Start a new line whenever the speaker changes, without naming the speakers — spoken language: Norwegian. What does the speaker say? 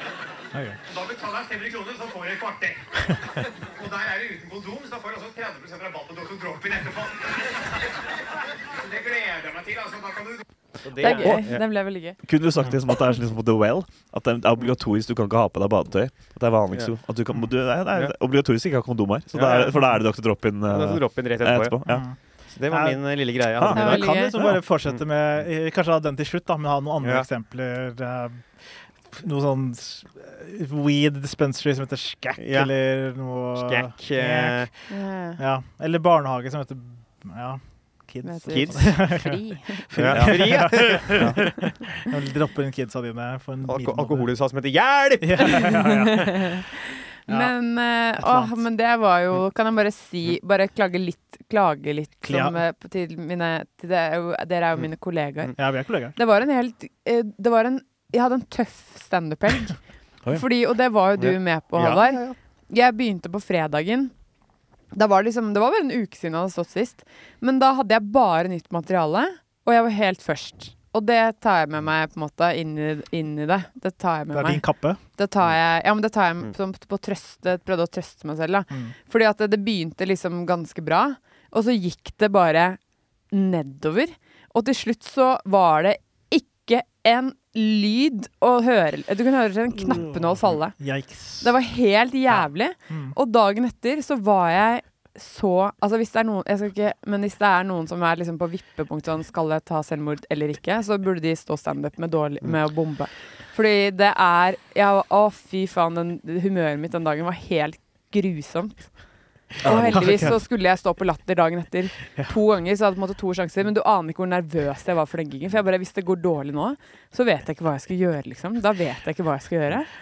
Ok.
Da betaler jeg 500 kroner, så får du et kvarter. Og der er det uten kondom, så da får du også 30 rabatt på Dr. Dropin etterpå. Det gleder jeg meg til. altså. Da kan du
Det er gøy. Den ble veldig gøy.
Kunne du sagt det som at det er sånn liksom på The Well? At det er obligatorisk, du kan ikke ha på deg badetøy. At det er vanlig ikke så- at du kan, du, nei, det er obligatorisk ikke ha kondom her. Så det er, for da er det Dr. Drop-in
Da skal
eh,
du droppe inn rett etterpå.
etterpå. Ja.
Ja. Så det var min eh, lille greie. Jeg hadde
Ja.
med
Vi
deg.
veldig
kan
gøy.
liksom bare fortsette med eh, Kanskje ha den til slutt, da, men ha noen andre
Ja.
eksempler. eh, Noe sånn s- weed dispensary som heter Skakk,
Ja.
eller noe
Skakk. eh,
Ja.
Ja. Eller barnehage som heter ja, Kids.
Vet du.
Kids.
Fri.
Ja. Fri, ja.
Droppe inn kidsa dine for en
Alko
middag.
Alkoholhusa som heter 'Hjelp!'
Ja, ja, ja, ja. Ja.
Men, eh,
eller
åh,
annet. Mm.
men det var jo Kan jeg bare si Bare klage litt, klage litt
Klia.
som, eh, på- til mine til det, er jo- Dere er jo mine kollegaer.
ja, vi er kollegaer.
Det var en helt eh, Det var en Jeg hadde en tøff standup-helg.
Oi.
Fordi- Og det var jo
Ja.
du med på,
Ja,
Halvard. Jeg begynte på fredagen. Da var det, liksom, det var vel en uke siden jeg hadde stått sist. Men da hadde jeg bare nytt materiale, og jeg var helt først. Og det tar jeg med meg på en måte inn i, inn i det. Det tar jeg
Det
med
er din
meg.
kappe.
Det tar jeg, ja, men det tar jeg
Mm.
som på trøste, prøvde å trøste meg selv. Da.
Mm.
Fordi at det, det begynte liksom ganske bra, og så gikk det bare nedover. Og til slutt så var det ikke en lyd å høre. Du kunne høre en knappenål falle.
Yikes.
Det var helt jævlig.
Mm.
Og dagen etter så var jeg så Altså hvis det er noen Jeg skal ikke Men hvis det er noen som er liksom på vippepunktet sånn Skal jeg ta selvmord eller ikke, så burde de stå standup med, dårlig- med å bombe. Fordi det er jeg, Å, fy faen. Den, humøret mitt den dagen var helt grusomt. Og heldigvis så skulle jeg stå på latter dagen etter. To ganger, så jeg hadde på en måte to sjanser. Men du aner ikke hvor nervøs jeg var for den gigen. For jeg bare, hvis det går dårlig nå, så vet jeg ikke hva jeg skal gjøre, liksom. Da vet jeg ikke hva jeg skal gjøre.